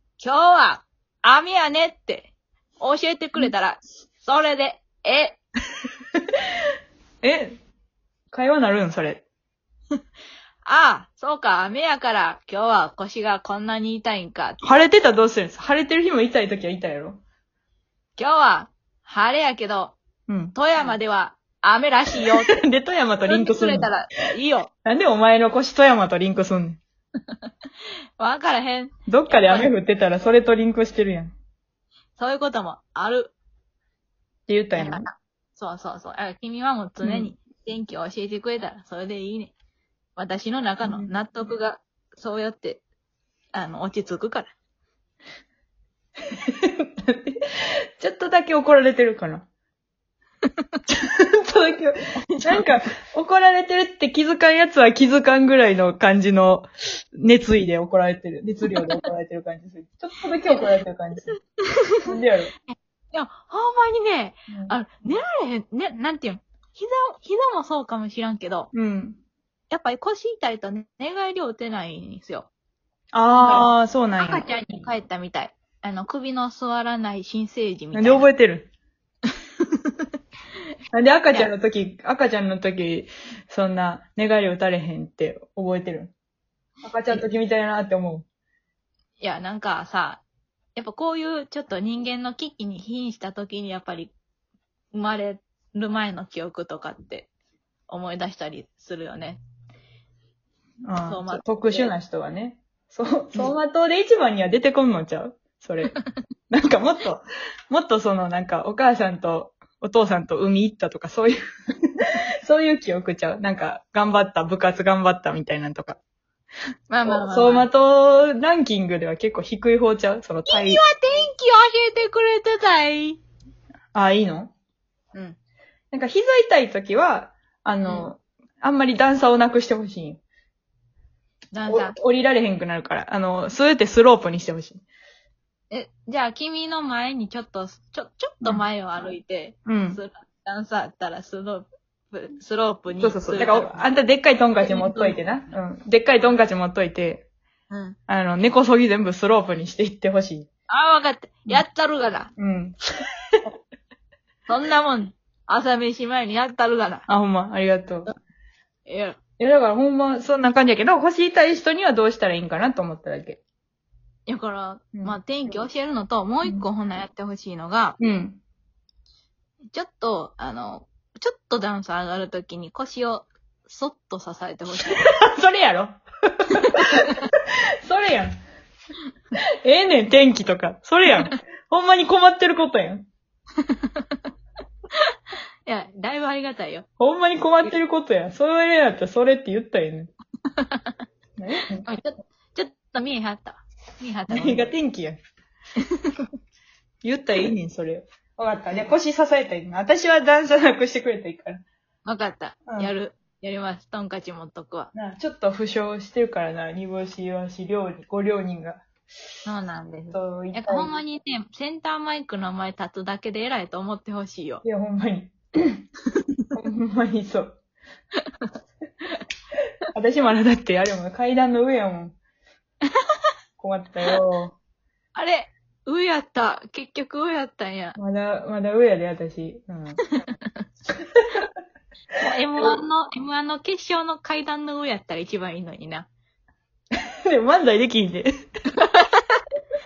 今日は雨やねって教えてくれたら、それで、え、え会話なるんそれ。ああ、そうか、雨やから今日は腰がこんなに痛いんか。腫れてたらどうするんです腫れてる日も痛い時は痛いやろ今日は晴れやけど、うん。富山では雨らしいよって で、富山とリ言ンってクすくるれのたらいいよ。なんでお前の腰富山とリンクすんねんわからへん。どっかで雨降ってたらそれとリンクしてるやん。ってそういうこともある。言ったやだかん。ら そうそうそう。だから君はもう常に天気を教えてくれたらそれでいいね。私の中の納得が、そうやって、あの、落ち着くから。ちょっとだけ怒られてるか な。ちょっとだけ、なんか、怒られてるって気づかんやつは気づかんぐらいの感じの熱意で怒られてる。熱量で怒られてる感じする。ちょっとだけ怒られてる感じする。なん でやろ。いや、ほんまにね、あの、寝られへん、ね、なんていうん、膝を、膝もそうかもしらんけど、うん。やっぱり腰痛いとね、寝返りを打てないんですよ。あー、そうなん赤や。ちゃんに帰ったみたい。あの、首の座らない新生児みなたいんな。で覚えて るなんで赤ちゃんの時、赤ちゃんの時、そんな、寝返り打たれへんって覚えてる赤ちゃんの時みたいやなって思う。いや、なんかさ、やっぱこういうちょっと人間の危機に瀕した時にやっぱり生まれる前の記憶とかって思い出したりするよね。ああ走馬灯で特殊な人はね。そう、走馬灯で一番には出てこんのちゃうそ れ。なんかもっと、もっとそのなんかお母さんとお父さんと海行ったとかそう いう、そういう記憶ちゃうなんか頑張った、部活頑張ったみたいなのとか。まあまあまあ、まあ。走馬灯ランキングでは結構低い方ちゃうその体位。天気教えてくれてたい。ああ、いいのうん。なんか膝痛い時は、あの、あんまり段差をなくしてほしいんよ。だんだん。お降りられへんくなるから。あの、すべてスロープにしてほしい。え、じゃあ君の前にちょっと、ちょ、ちょっと前を歩いて、うんス。ラダンサーあったらスロープ、スロープに。そうそうそう。だから、あんたでっかいトンカチ持っといてな。うん。でっかいトンカチ持っといて、うん。あの、根こそぎ全部スロープにしていってほしい。ああ、わかった。やったるがな。うん。そんなもん、朝飯前にやったるがな。あ、ほんま、ありがとう。いや、いや、だからほんま、そんな感じやけど、腰痛い人にはどうしたらいいんかなと思っただけ。だから、うんまあ、天気教えるのと、もう一個ほなやってほしいのが、うん。ちょっと、あの、ちょっとダンス上がるときに腰をそっと支えてほ し い。それやろそれやん。ええねん、天気とか。それやん。ほんまに困ってることやん。いや、だいぶありがたいよ。ほんまに困ってることやん。それやったらそれって言ったらええねん。 何あちょっと、ちょっと見えはった。見えはった。何が天気やん。言ったらいいねん、それを。わかった。じゃあ腰支えたらいいな。私は段差なくしてくれたらいいから。わかったう。んやる。やります。トンカチ持っとくわ。なあちょっと負傷してるからな、煮干し、イワシ、料理、ご両人が。そうなんです。そう、やっぱほんまにね、センターマイクの前立つだけで偉いと思ってほしいよ。いや、ほんまに。 ほんまにそう。私もあれだって、あれも階段の上やも ん。困ったよ。あれ上やった結局上やったんや。まだ、まだ上やで、私。うん。 M1 の、M1 の決勝の階段の上やったら一番いいのにな。 でも漫才できんで。